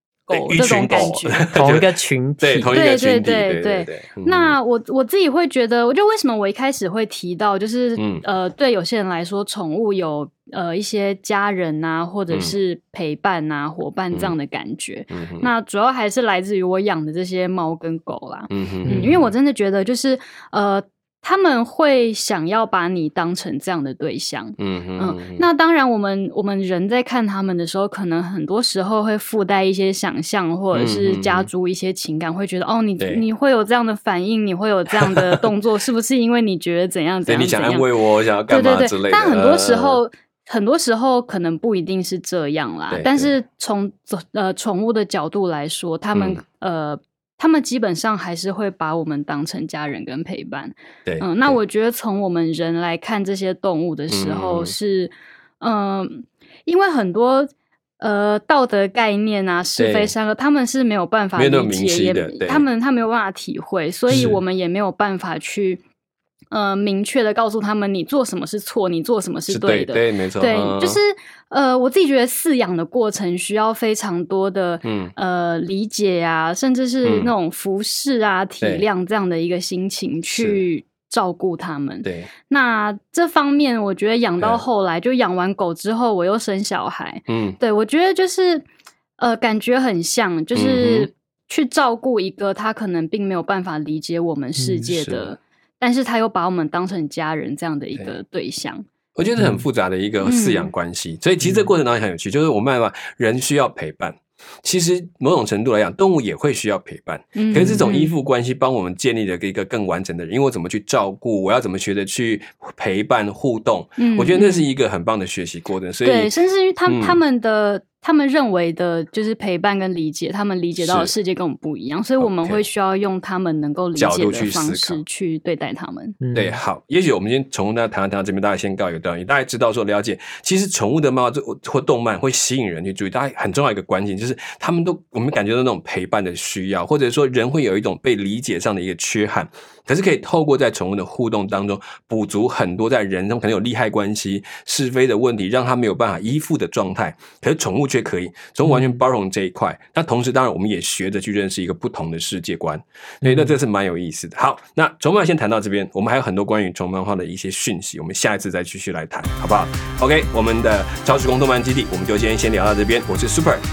对狗一这群种感狗 觉。同一个群体，对同一个对群体，对对对对。嗯那我我自己会觉得，我就为什么我一开始会提到，就是、嗯呃，对有些人来说，宠物有呃一些家人啊，或者嗯是陪伴啊、伙伴这样的感觉。嗯哼那主要还是来自于我养的这些猫跟狗啦。嗯哼嗯，因为我真的觉得就是呃，他们会想要把你当成这样的对象。嗯哼嗯嗯，那当然，我们我们人在看他们的时候，可能很多时候会附带一些想象，或者是加诸一些情感，会觉得哦，你嗯对你会有这样的反应，你会有这样的动作，是不是因为你觉得怎样怎 对样你怎想样安？慰我，我想要干对嘛对之类的对，。但很多时呃候，很多时候可能不一定是这样啦对。但是从呃宠物的角度来说，他们、嗯呃，他们基本上还是会把我们当成家人跟陪伴。对，嗯，那对我觉得从我们人来看这些动物的时嗯候是，嗯、因为很多。呃，道德概念啊，是对非善恶，他们是没有办法没有那么理明晰解，的对也他们他没有办法体会，所以是我们也没有办法去呃明确的告诉他们你做什么是错，你做什么是对对的。对，没错，嗯对，就是呃，我自己觉得饲养的过程需要非常多的嗯呃理解啊，甚至是嗯那种服饰啊、体对谅这样的一个心情去照顾它们。对，那这方面，我觉得养到嗯后来，就养完狗之后，我又生小孩，嗯对我觉得就是呃，感觉很像，就嗯是去照顾一个他可能并没有办法理解我们世嗯界是的，但是他又把我们当成家人这样的一对个对象。我觉得是嗯很复杂的一个饲养关系，所以其实这个过程当中也很有趣，就是我慢慢人需要陪伴。其实某种程度来讲，动物也会需要陪伴。嗯可是这种依嗯附关系帮我们建立了一个更完整的人，因为我怎么去照顾，我要怎么学着去陪伴互动，嗯我觉得那嗯是一个很棒的学习过程。所以对，甚至于他、他嗯们的他们认为的就是陪伴跟理解，他们理解到的是世界跟我们不一样，所以我们 OK 会需要用他们能够理角解度的去思方考式去对待他们。嗯对，好，也许我们先宠物大家谈一谈到这边，大家先告一个段落，大家知道说了解，其实宠物的漫画这或动漫会吸引人去注意，大家很重要一个关键就是他们都我们感觉到那种陪伴的需要，或者说人会有一种被理解上的一个缺憾，可是可以透过在宠物的互动当中补足很多在人中可能有利害关系、是非的问题，让他没有办法依附的状态，可是宠物却可以，宠物完全包容这一块。那同时当然我们也学着去认识一个不同的世界观。对，那这是蛮有意思的。好，那虫漫先谈到这边，我们还有很多关于虫漫画的一些讯息，我们下一次再继续来谈，好不好？OK，我们的超时空动漫基地，我们就先先聊到这边。我是 Super，